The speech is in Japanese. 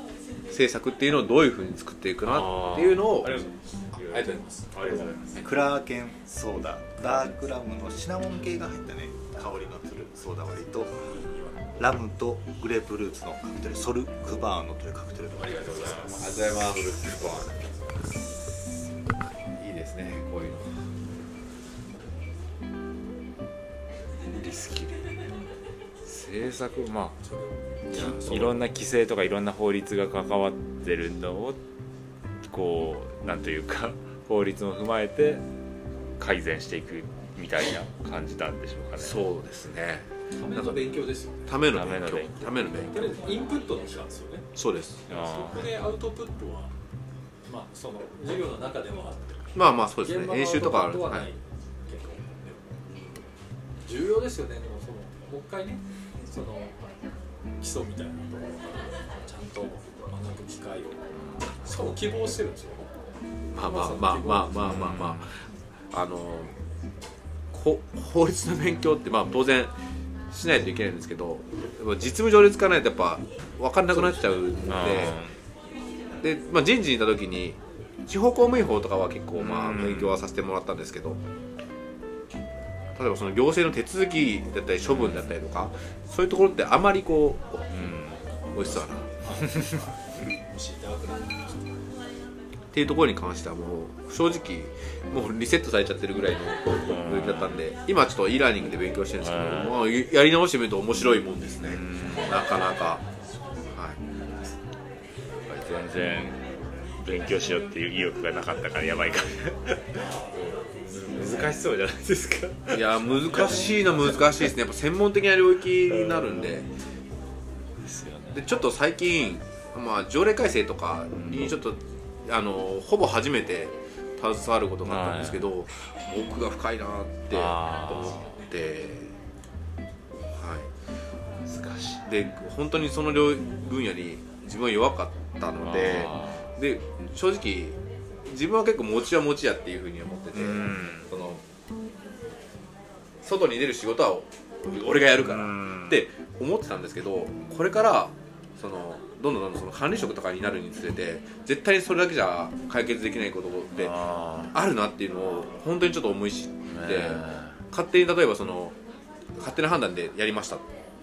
政策っていうのをどういうふうに作っていくなっていうのをありがとうございますありがとうございます。ありがとうございます。クラーケンソーダ。ダークラムのシナモン系が入ったね香りのするソーダ割りとラムとグレープフルーツのカクテルソルクバーノというカクテルとありがとう。ございますありがとう。ございますいいですねこう。いう。のリスキル政策まいやあいろんな規制とかいろんな法律が関わってるのをこう。なんという。か法律も踏まえて改善していくみたいな感じなんでしょう。かねそう。ですねための勉強ですよね。ための勉強。ための勉ための勉強。インプットの期間ですよねそうです。あそこでアウトプットはまあその授業の中でもあってまあまあそうですね。演習とかあるはい。重要ですよね。でもそのもう一回ねその基礎みたいなところからちゃんと学ぶ機会を。しかも希望してるんですよ。まあまあまあまあまあまあまああのこ法律の勉強ってまあ当然しないといけないんですけど実務上で使わないとやっぱ分かんなくなっちゃうんであで、まあ、人事にいた時に地方公務員法とかは結構まあうん。勉強はさせてもらったんですけど例えばその行政の手続きだったり処分だったりとかそういうところってあまりこううん美味しそうだな っていうところに関してはもう正直もうリセットされちゃってるぐらいの領域だったんで今ちょっと e ラーニングで勉強してるんですけど、うん。まあ、やり直してみると面白いもんですね。うん。なかなか。はい。全然勉強しようっていう意欲がなかったからやばいか難しそうじゃないですか。いや難しいのは難しいですね。やっぱ専門的な領域になるんで。でちょっと最近、まあ、条例改正とかにちょっと、あのほぼ初めて携わることがあったんですけど、奥が深いなって思ってはい。難しい。で本当にその領分野に自分は弱かったのであで正直自分は結構持ちは持ちやっていうふうに思ってて、その外に出る仕事は俺がやるからうんって思ってたんですけどこれからそのどんどんどんどんその管理職とかになるにつれて絶対にそれだけじゃ解決できないことってああるなっていうのを本当にちょっと思い知っーてね勝手に例えばその勝手な判断でやりました。